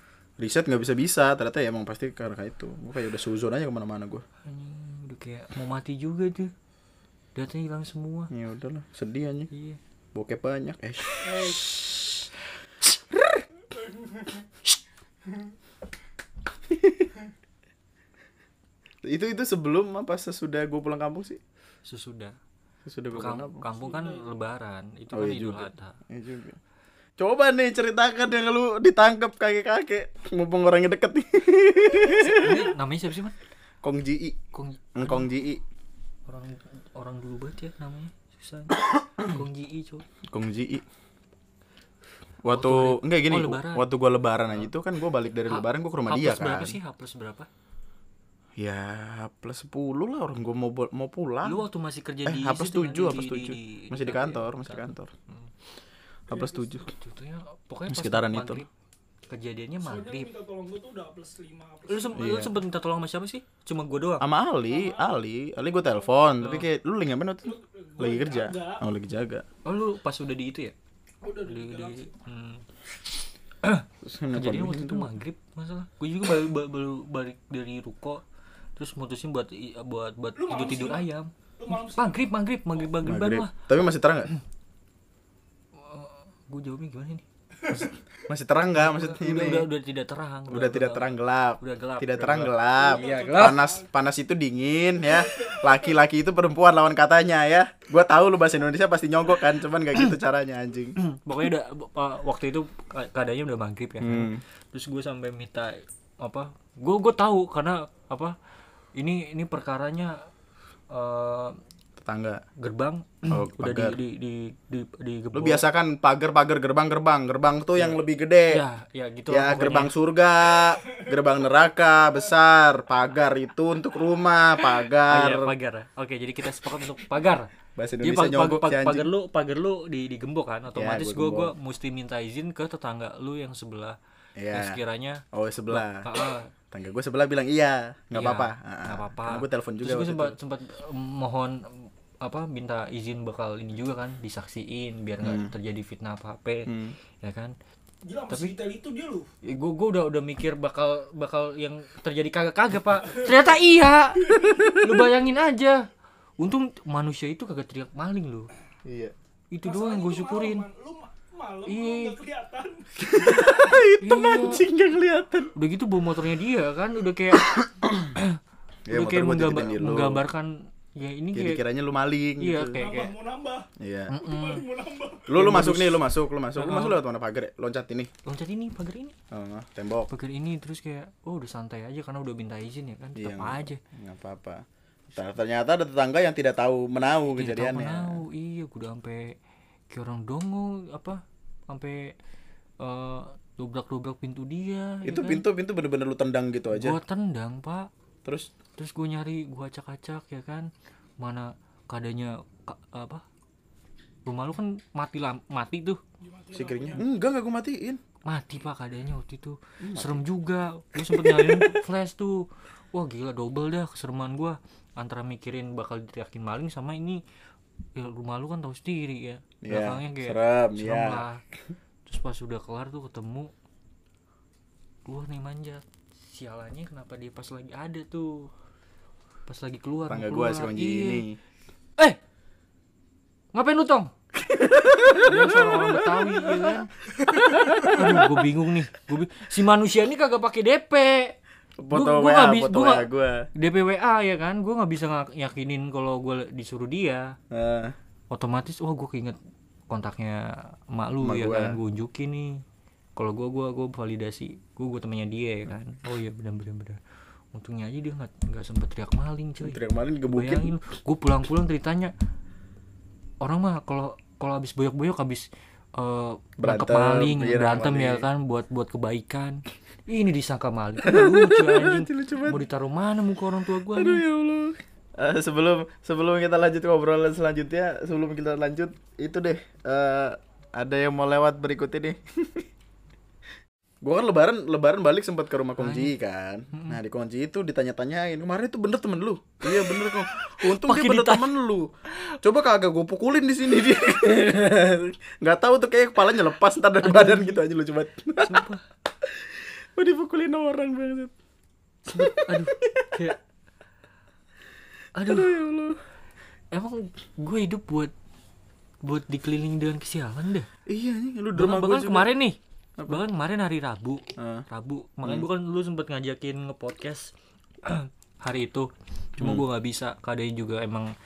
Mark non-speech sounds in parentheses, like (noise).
riset nggak bisa-bisa. Ternyata ya emang pasti karena itu. Gua kayak udah suzon aja ke mana-mana gua. anjing udah kayak mau mati juga tuh datanya hilang semua Ya udahlah, sedih aja. iya Bokep banyak. Eh. (laughs) itu itu sebelum apa sesudah gue pulang kampung sih? sesudah Sesudah gue pulang Kam- kampung. kampung kan lebaran itu Oh, kan iya idul adha Ya juga. Coba nih ceritakan yang lu ditangkap kakek-kakek. Mumpung orangnya deket nih. ini namanya siapa sih man Kong Ji Kong Kong Ji orang orang dulu banget ya namanya. Susah. (coughs) Kong Ji cow Kong Ji Waktu Waktu enggak gini, oh, lebaran. waktu gua lebaran aja itu kan gua balik dari lebaran gua ke rumah H dia plus berapa kan. sih? H plus berapa? Ya plus 10 lah orang gua mau mau pulang. lu waktu masih kerja eh, di H plus situ kan, 7, di- H plus di- 7. di- Masih di kantor, masih di kantor. H plus 7. Contohnya pokoknya pas Sekitaran itu. maghrib. kejadiannya maghrib minta tolong gue tuh udah plus 5 plus lu, sem- lu sempet minta tolong sama siapa sih cuma gue doang Sama Ali, Ali, Ali gua telepon, tapi kayak lu lagi ngapain waktu itu? Lagi kerja. Oh, lagi jaga. oh lu pas udah di itu ya udah di, di, di hmm. Kejadian gua waktu itu maghrib masalah gue juga baru, baru, baru balik dari ruko terus mutusin buat buat buat tidur tidur ayam maghrib maghrib maghrib maghrib Maghrib. lah Tapi masih terang nggak? (clears throat) gue jawabnya gimana nih (laughs) Masih terang nggak maksudnya udah, ini? udah udah tidak terang Udah tidak terang gelap. Udah gelap, Tidak udah terang gelap. gelap. Iya, gelap. Panas panas itu dingin ya. Laki-laki itu perempuan lawan katanya ya. Gua tahu lu bahasa Indonesia pasti nyogok kan, cuman gak gitu caranya anjing. (clears throat) pokoknya udah uh, waktu itu ke- keadaannya udah maghrib ya Hmm. terus gue sampai minta apa gue gue tahu karena apa ini ini perkaranya eh, Tetangga. gerbang (clears throat) Oh, udah di pagar. di di di, di Lu biasa kan pagar-pagar gerbang-gerbang. Gerbang tuh yang lebih gede. ya ya gitu Ya, pokoknya. gerbang surga, gerbang neraka besar, pagar itu untuk rumah, Ah, pagar. iya, pagar ya. oke jadi kita sepakat untuk pagar Bahasa Jadi Indonesia pag- nyogok pag- si anjing. pagar lu pagar lu di digembok kan otomatis gua gue gue gembok. mesti minta izin ke tetangga lu yang sebelah Iya. yang sekiranya Oh, sebelah. Ah, ah, Tangga gue sebelah bilang iya, nggak Iya, apa-apa. nggak apa-apa. Gue telepon juga Terus gue sempat sempat em, mohon apa minta izin bakal ini juga kan disaksiin biar nggak terjadi fitnah apa apa Hmm. ya kan? Gila detail itu dia lu? Gue gue udah udah mikir bakal bakal yang terjadi kagak kagak pak. Ternyata iya. Lu bayangin aja. Untung manusia itu kagak teriak maling lu. Iya. itu doang yang gue syukurin. lu malam, Lu (laughs) Iya. kelihatan. Hitam Iya. anjing nggak kelihatan. udah gitu bawa motornya dia kan udah kayak Ya, (coughs) udah motor kayak menggambar, menggambarkan ya ini kayak kiranya lu maling iya gitu. kayak nambah kayak mau nambah Iya. Maling mau nambah Lu lu masuk nih, lu masuk, lu masuk. Lu masuk lewat mana pagar? ya? Loncat ini. loncat ini pagar ini Oh, tembok. pagar ini terus kayak oh udah santai aja karena udah minta izin ya kan Iya, tetap nggak- aja nggak apa-apa. Ter- Ternyata ada tetangga yang tidak tahu menahu Tidak tahu kejadiannya. menau iya gue udah sampai kayak orang dongo apa sampai eh dobrak dobrak pintu dia Itu pintu-pintu bener-bener lu tendang gitu aja. gue tendang pak Terus terus gue nyari gue acak-acak ya kan? Mana keadaannya ka- apa? Rumah lu kan mati lam mati tuh. Si keringnya, enggak enggak gue matiin. mati pak keadaannya waktu itu. Serem juga. Gue sempet nyalain (laughs) flash tuh. Wah gila double dah kesereman gue antara mikirin bakal diteriakin maling sama ini ya rumah lu kan tahu sendiri ya. Iya, belakangnya kayak serem, serem iya. lah. Terus pas udah kelar tuh ketemu keluar nih manjat sialannya kenapa dia pas lagi ada tuh pas lagi keluar Tetangga mau gua si keluar. Konji Iya. ini. eh! Ngapain lu tong? (laughs) Suara orang Betawi ya kan? Aduh gue bingung nih. Gue si manusia ini kagak pakai DP Foto Gua- gua WA, nggak bis- foto gua gua. DP WA ya kan? Gue nggak bisa ngak- yakinin kalau gue disuruh dia. Eh, otomatis wah gue keinget kontaknya emak lu Emak ya gua. kan? Gue unjukin nih. Kalau gue gua gue validasi gue gue temannya dia ya kan? Oh iya benar benar benar untungnya aja dia nggak nggak sempet teriak maling cuy teriak maling digebukin. bayangin gue pulang-pulang ceritanya orang mah kalau kalau habis boyok-boyok habis eh Berantem, maling iya, berantem ya maling. kan buat buat kebaikan ini disangka maling lucu (laughs) anjing Lucu banget. mau ditaruh mana muka orang tua gua Aduh ya Allah. Eh, sebelum sebelum kita lanjut ke obrolan selanjutnya, sebelum kita lanjut itu deh eh, ada yang mau lewat berikut ini. (laughs) gua kan lebaran lebaran balik sempat ke rumah Kongji kan. Nah, di Kongji itu ditanya-tanyain, "Kemarin itu bener temen lu?" "Iya, bener kok." (laughs) "Untung dia bener ditanya. temen lu." Coba kagak gua pukulin di sini dia. (laughs) nggak tahu tuh kayak kepalanya lepas ntar dari badan gitu aja banget. Sumpah. (laughs) Mau dipukulin orang banget. aduh kayak aduh Ya Allah. emang gue hidup buat buat dikelilingi dengan kesialan deh Iya nih, lu drama bahkan juga. kemarin nih bahkan kemarin hari Rabu. Ah. Rabu. Makanya bukan lu sempet ngajakin nge-podcast (clears throat) hari itu. Cuma gua nggak bisa keadaannya juga emang